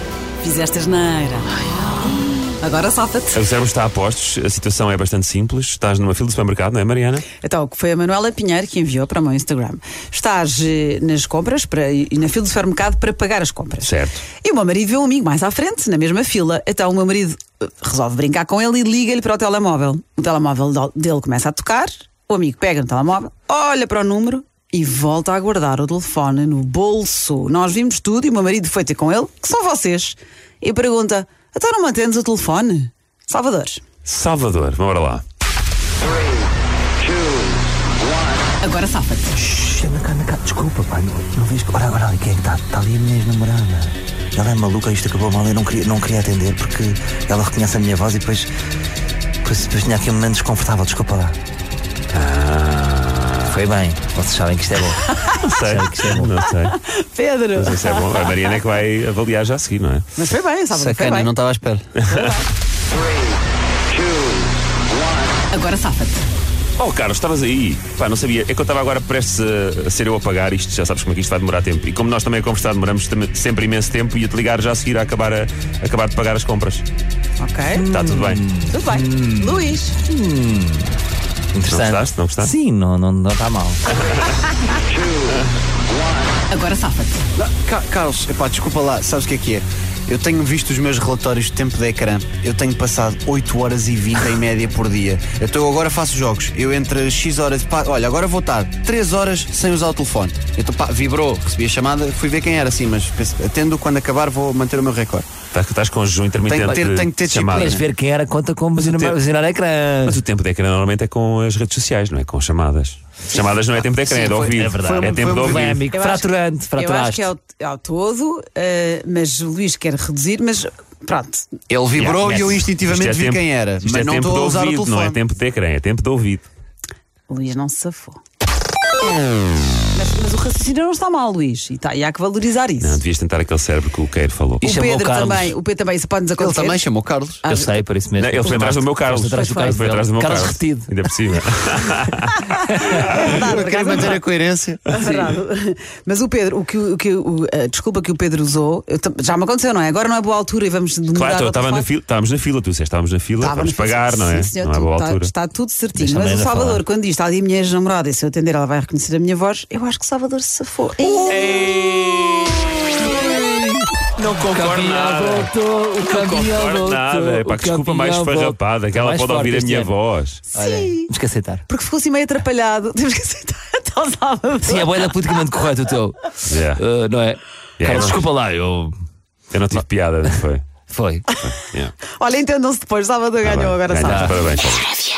Fizeste asneira. Agora safa-te. O cérebro está a postos, a situação é bastante simples. Estás numa fila de supermercado, não é, Mariana? Então, o que foi a Manuela Pinheiro que enviou para o meu Instagram. Estás eh, nas compras para, e na fila do supermercado para pagar as compras. Certo. E o meu marido vê um amigo mais à frente, na mesma fila. Então o meu marido eh, resolve brincar com ele e liga-lhe para o telemóvel. O telemóvel do- dele começa a tocar, o amigo pega no telemóvel, olha para o número e volta a guardar o telefone no bolso. Nós vimos tudo e o meu marido foi ter com ele, que são vocês, e pergunta: Então não mantendes o telefone? Salvador. Salvador, bora lá. Agora safa-te. Anda cá, anda cá. Desculpa, pá. Não, não vejo. que- Olha, olha, olha quem é que está. Está ali a minha ex-namorada. Ela é maluca, isto acabou mal. Eu não queria, não queria atender porque ela reconhece a minha voz e depois. Depois, depois tinha aqui um momento desconfortável. Desculpa lá. Foi bem. Vocês sabem que isto é bom. Não sei, não sei. Pedro. Não sei se é bom. A Mariana é que vai avaliar já a seguir, não é? Mas foi bem, Salvador. Foi bem. estava à espera. Agora safa-te. Oh, Carlos, estavas aí. Pá, não sabia. É que eu estava agora prestes a, a ser eu a pagar isto. Já sabes como é que isto vai demorar tempo. E como nós também a conversar demoramos tam- sempre imenso tempo, ia-te ligar já a seguir a acabar, a, a acabar de pagar as compras. Ok. Está tudo bem. Tudo bem. Luís. Interessante. Não gostaste? Não gostaste? Sim, não, não, não está mal. Agora safa-te. Não, Ca- Carlos, epá, desculpa lá, sabes o que é que é? Eu tenho visto os meus relatórios de tempo de ecrã. Eu tenho passado 8 horas e 20 em média por dia. Então eu agora faço jogos. Eu entre X horas. Pá, olha, agora vou estar 3 horas sem usar o telefone. Então pá, vibrou, recebi a chamada, fui ver quem era assim, mas pense- atendo quando acabar, vou manter o meu recorde. Estás, estás com jejum intermitente. Tenho que ter- de tenho que ter chamada. Queres ver quem era, conta com buzinar, Ah, é. Mas o buzinar ecrã. Mas o tempo de ecrã normalmente é com as redes sociais, não é? Com chamadas. Chamadas não é tempo de ecrã, é de foi- ouvir. é verdade. Foi- tempo foi de ouvir. Polémico, Eu acho- fraturante, Eu acho fraturaste. que é ao, ao todo, eh, mas o Luís quer reduzir, mas pronto. Ele vibrou Yeah, e eu yes. instintivamente Isto é vi tempo- quem era. Isto Mas é não tempo estou de a usar o ouvido, telefone. não é tempo de ecrã, é tempo de ouvido. O Luís não se safou. Mas, mas o raciocínio não está mal, Luís. E, tá, e há que valorizar isso. Não, devias tentar aquele cérebro que o Queiro falou. E o chamou Pedro o Carlos. também, o Pedro também, isso pode-nos Ele acontecer. também chamou Carlos. Eu sei, por isso mesmo. Não, ele foi atrás do meu Carlos. Foi atrás do Carlos. Foi atrás do meu Carlos Carlos. retido. Ainda por cima. Verdade, Eu por quero acaso é manter a coerência. verdade. Mas o Pedro, o que, o que- o- a desculpa que o Pedro usou, eu tam- já me aconteceu, não é? Agora não é boa altura e vamos mudar Claro, então, ao estava telefone. na fila, estávamos na fila, tu disseste, estávamos na fila, Estava vamos no Facebook. pagar, não é? Sim, senhor, não é tudo tá- boa está, altura. está tudo certinho. Deixa a Mas o Mariana Salvador, falar. quando diz está ali a minha ex-namorada e se eu atender ela vai reconhecer a minha voz, eu acho que o Salvador se safou. Não concordo Caminhão nada. voltou, o Não caminhão concordo voltou. nada. É Pá, o que desculpa mais caminhão esfarrapada, que voltou. ela tá Mais pode forte ouvir a este minha ano. voz. Olha, Sim. Temos que aceitar. Porque ficou assim meio atrapalhado. Temos que aceitar. Então, Salvador. Sim, é boa da politicamente correto o teu. Yeah. Uh, não é? Cara, não. desculpa lá, eu. Eu não tive piada, não foi? Foi. Yeah. Olha, entendam-se depois. Salvador Tá ganhou, bem, agora ganhaste, Salvador. Parabéns.